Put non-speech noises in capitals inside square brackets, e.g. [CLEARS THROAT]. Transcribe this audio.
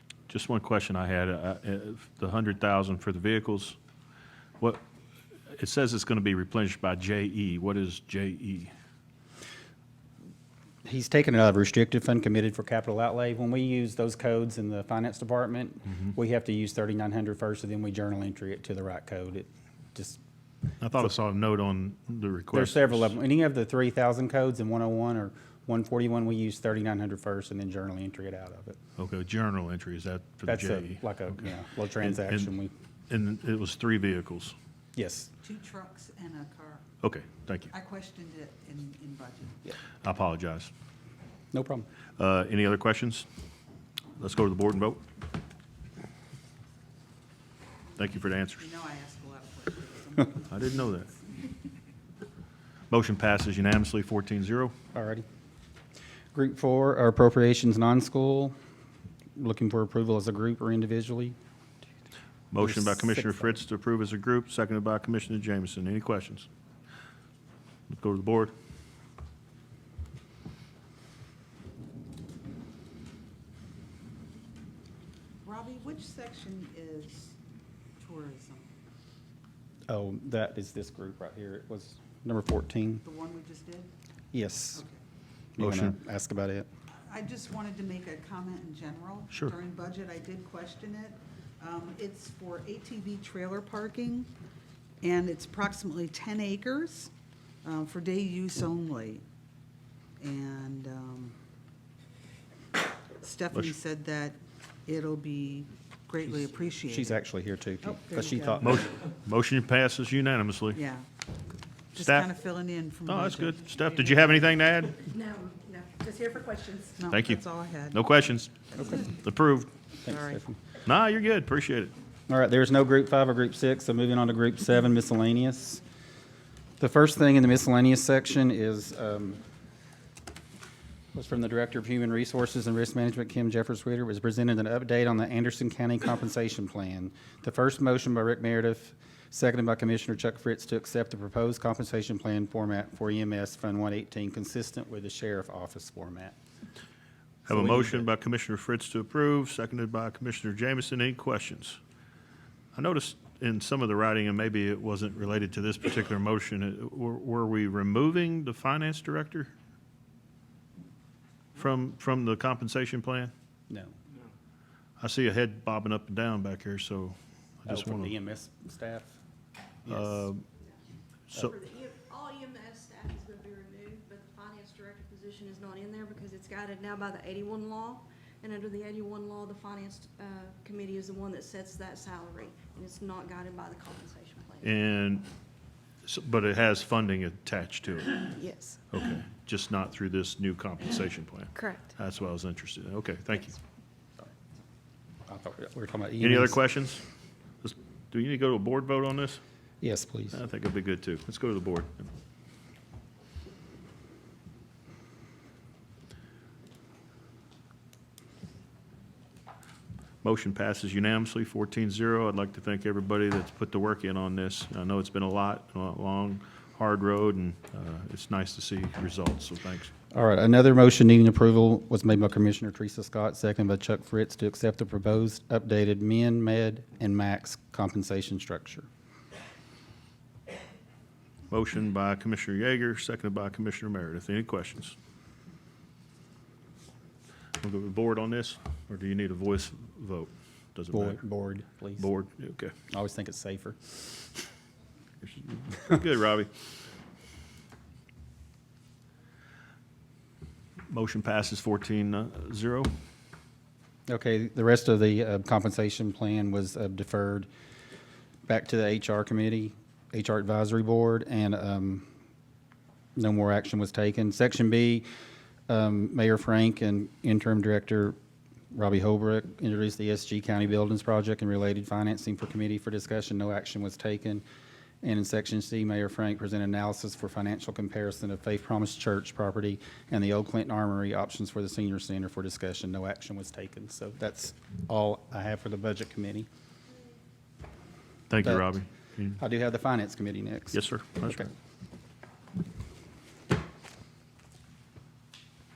Just one question I had, uh, if the 100,000 for the vehicles, what, it says it's going to be replenished by JE. What is E? JE? He's taken out of restricted fund committed for capital outlay. When we use those codes in the finance department, Mm-hmm. we have to use 3,900 first, and then we journal entry it to the right code. It just, I thought I saw a note on the request. there's several of them. Any of the 3,000 codes in 101 or 141, we use 3,900 first and then journal entry it out of it. Okay, journal entry, is that for the That's a- JE? like a, Okay. you know, little transaction. We, And it was three vehicles. yes. Two trucks and a car. Okay, thank you. I questioned it in, in budget. I apologize. No problem. Uh, Any other questions? Let's go to the board and vote. Thank you for the answers. You know I ask a lot of questions. I didn't know that. Motion passes unanimously, 14-0. Alrighty. Group four, our appropriations non-school, looking for approval as a group or individually. Motion by There's Commissioner six of Fritz to approve as a group, seconded by Commissioner Jameson. Any questions? Let's go to the board. Robbie, which section is tourism? Oh, that is this group right here. It was number 14. The one we just did? Yes. Okay. You wanna Motion. Ask about it. I just wanted to make a comment in general. Sure. During budget, I did question it. Um, It's for ATV trailer parking, and it's approximately 10 acres um, for day use only. And um, Stephanie Motion. said that it'll be greatly appreciated. She's actually here too, Oh, there because she you go. thought. Motion motion passes unanimously. Yeah. Just Staff- kind of filling in from budget. Oh, that's good. Steph, did you have anything to add? No, no, just here for questions. No, Thank you. That's all I had. No questions? Approved. Thanks, Sorry. Stephanie. Nah, you're good. Appreciate it. All right, there's no group five or group six, so moving on to group seven miscellaneous. The first thing in the miscellaneous section is, um, was from the Director of Human Resources and Risk Management, Kim Jeffers Witter, was presented an update on the Anderson County Compensation Plan. The first motion by Rick Meredith, seconded by Commissioner Chuck Fritz to accept the proposed compensation plan format for EMS Fund 118, consistent with the Sheriff Office format. Have So a we need motion by Commissioner Fritz to approve, seconded by Commissioner Jameson. Any questions? I noticed in some of the writing, and maybe it wasn't related to this particular motion, it- were were we removing the finance director from, from the compensation plan? No. I see a head bobbing up and down back here, so I Oh, just from want the to. EMS staff? Uh, Yes. So, For the E- All EMS staff is gonna be removed, but the finance director position is not in there because it's guided now by the eighty-one law. And under the eighty-one law, the finance, uh, committee is the one that sets that salary, and it's not guided by the compensation plan. and, so- but it has funding attached to it, [CLEARS THROAT] Yes, okay, just not through this new compensation plan. correct. That's what I was interested in. Okay, thank you. I thought we were talking about E EMS. Any other questions? Let's- Do you need to go to a board vote on this? Yes, please. I think it'd be good, too. Let's go to the board. Motion passes unanimously, 14-0. I'd like to thank everybody that's put the work in on this. I know it's been a lot, a long, hard road, and uh, it's nice to see results, so thanks. All right, another motion needing approval was made by Commissioner Teresa Scott, second by Chuck Fritz, to accept the proposed updated min, med, and max compensation structure. Motion by Commissioner Yeager, seconded by Commissioner Meredith. Any questions? We'll go to the board on this, or do you need a voice vote? Doesn't Board, matter. board, please. Board, okay. I always think it's safer. Good, Robbie. Motion passes uh, 14-0. Okay, the rest of the uh, compensation plan was uh, deferred back to the HR committee, HR advisory board, and um, no more action was taken. Section B, um, Mayor Frank and interim director Robbie Holbrook introduced the SG County Buildings Project and related financing for committee for discussion. No action was taken. And in section C, Mayor Frank presented analysis for financial comparison of Faith Promise Church property and the Old Clinton Armory options for the senior center for discussion. No action was taken. So that's all I have for the budget committee. Thank you, That- Robbie. I do have the finance committee next. Yes, sir. That's Okay. right.